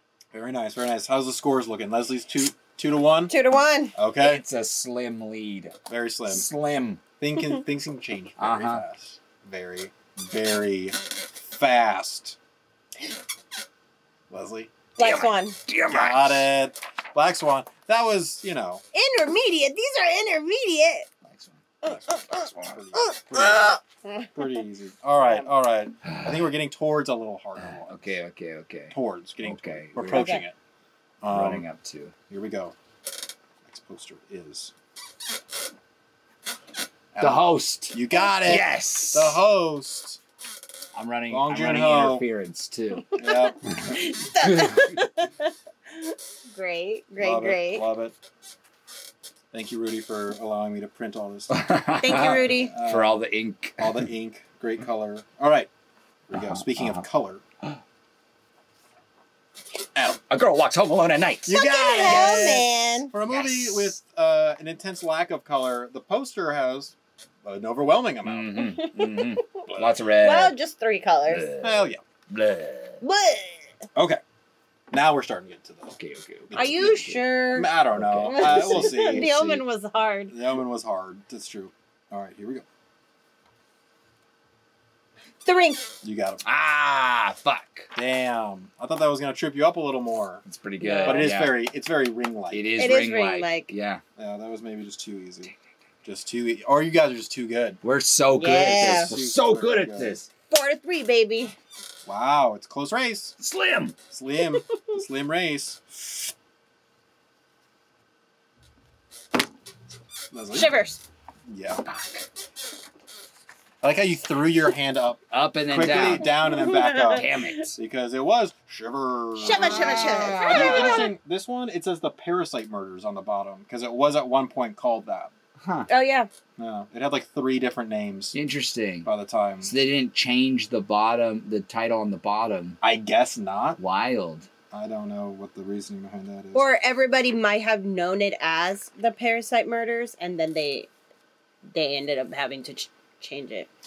Very nice, very nice. How's the scores looking? Leslie's two two to one. Two to one. Okay, It's a slim lead. very slim. Slim. Things can things can change very Uh-huh. fast. Very, very fast. Leslie, Black Damn it. Swan. Damn got it. Black Swan. That was you know. Intermediate. These are intermediate. Next one. Pretty, pretty, pretty easy. All right, all right. I think we're getting towards a little harder one. okay, okay, okay. Towards getting. Okay, We're we're- approaching Okay. it. Um, Running up to. Here we go. Next poster is. The host. You got it. Yes. The host. I'm running, Bong I'm running Joon-ho. interference too. Yep. great, great, Love great. It. Love it. Thank you, Rudy, for allowing me to print all this. Thank you, Rudy. Uh, For all the ink. all the ink. Great color. All right. Here we go. Uh-huh, Speaking uh-huh. of color. A girl walks home alone at night. You got Hell, it. man. For a movie Yes. with uh, an intense lack of color, the poster has an overwhelming amount. hmm mm-hmm. Lots of red. Well, just three colors. Bleh, Well, yeah. bleh. Bleh. Okay. Now we're starting to get to the. Okay, okay, okay. Are you sure? I don't know. Okay. Uh, we'll see. the omen was hard. The omen was hard. That's true. All right, here we go. The ring. You got it. Ah, fuck. Damn. I thought that was gonna trip you up a little more, It's pretty Yeah. good. but it is yeah. very, it's very ring like. It is It is ring light. ring-like. Yeah. Yeah, that was maybe just too easy. Just too. E- or you guys are just too good. We're so good Yeah. at this. We're so good at this. Four to three, baby. Wow, it's close race. Slim. Slim, slim race. Leslie? Shivers. Yeah. I like how you threw your hand up Up and then quickly down. down. and then back up Damn it. because it was shiver. Shiver, shiver, shiver. I think it's interesting, This one, it says the parasite murders on the bottom because it was at one point called that. Huh. Oh, yeah. No, it had like three different names Interesting. by the time. So they didn't change the bottom, the title on the bottom. I guess not. Wild. I don't know what the reasoning behind that is. Or everybody might have known it as the Parasite Murders, and then they they ended up having to ch- change it.